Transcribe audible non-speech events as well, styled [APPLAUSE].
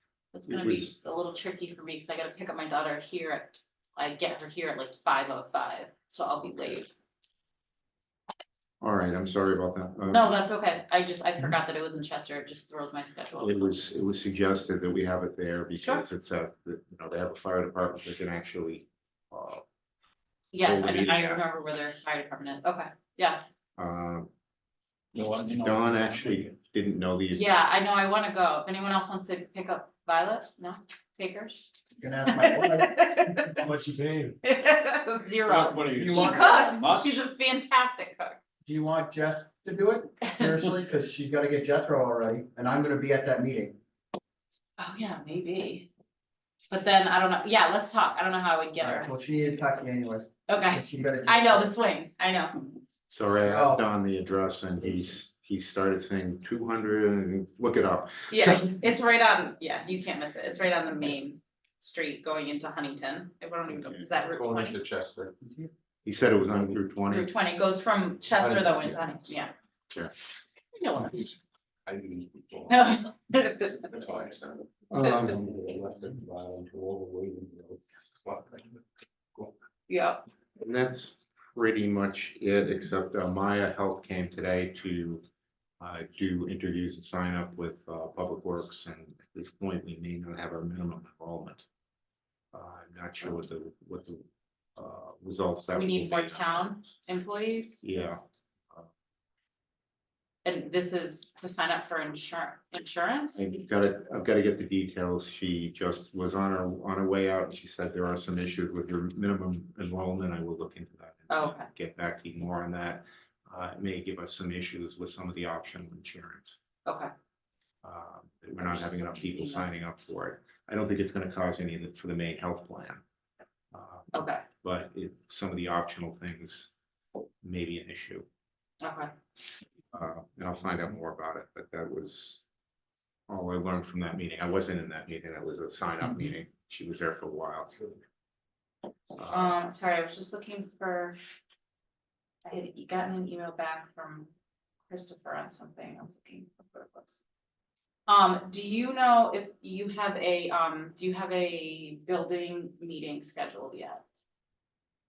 It's it gonna be was- a little tricky for me because I gotta pick up my daughter here at, I get her here at like five oh five, so I'll be late. all right, I'm sorry about that. Uh, No, that's okay. I just, I forgot that it was in Chester. It just throws my schedule. It was, it was suggested that we have it there because it's a, you know, they have a fire department that can actually, uh, Yes, I mean, I Yeah. remember where their fire department is. Okay, yeah, uh, No, I- you know- Don actually didn't know the. yeah, I know, I wanna go. If anyone else wants to pick up Violet, no, take her. You can ask my wife How much you pay? [LAUGHS] Zero. What are She you? cooks. Much? She's a fantastic cook. Do you want Jess to do it? Seriously, because she's gotta get Jethro already, and I'm gonna be at that meeting. Oh, yeah, maybe. But then I don't know. Yeah, let's talk. I don't know how I would get her. Well, she needed to talk to me anyway. Okay, She better- I know the swing. I know. Sorry, I asked Oh. Don the address and he's, he started saying two hundred and look it up. Yeah, it's right on, yeah, you can't miss it. It's right on the main street going into Huntington. If I don't even, know- is that Route Going twenty? into Chester. He said it was on Route Route twenty. twenty goes from Chester though into Huntington, yeah. Yeah. You know what I'm I knew before. No. That's why I said. Um, [LAUGHS] Yeah, And that's pretty much it, except uh, Maya Health came today to uh, do interviews and sign up with uh, Public Works, and at this point, we may not have our minimum enrollment. Uh, I'm not sure what the, what the uh, results. that we need will more be. town employees Yeah, and this is to sign up for insurance, insurance? I've got to, I've got to get the details. She just was on her, on her way out, and she said there are some issues with your minimum enrollment. I will look into that. and Okay. Get back to you more on that. Uh, It may give us some issues with some of the optional insurance. Okay, uh, that we're not having enough people signing up for it. I don't think it's gonna cause any of the- for the main health plan. Uh, okay, But it, some of the optional things may be an issue, okay. uh, and I'll find out more about it, but that was all I learned from that meeting. I wasn't in that meeting, it was a sign-up Mm-hmm. meeting. She was there for a while. Uh, Um, sorry, I was just looking for. I had e- gotten an email back from Christopher on something. I was looking for what it was. Um, do you know if you have a, um, do you have a building meeting scheduled yet?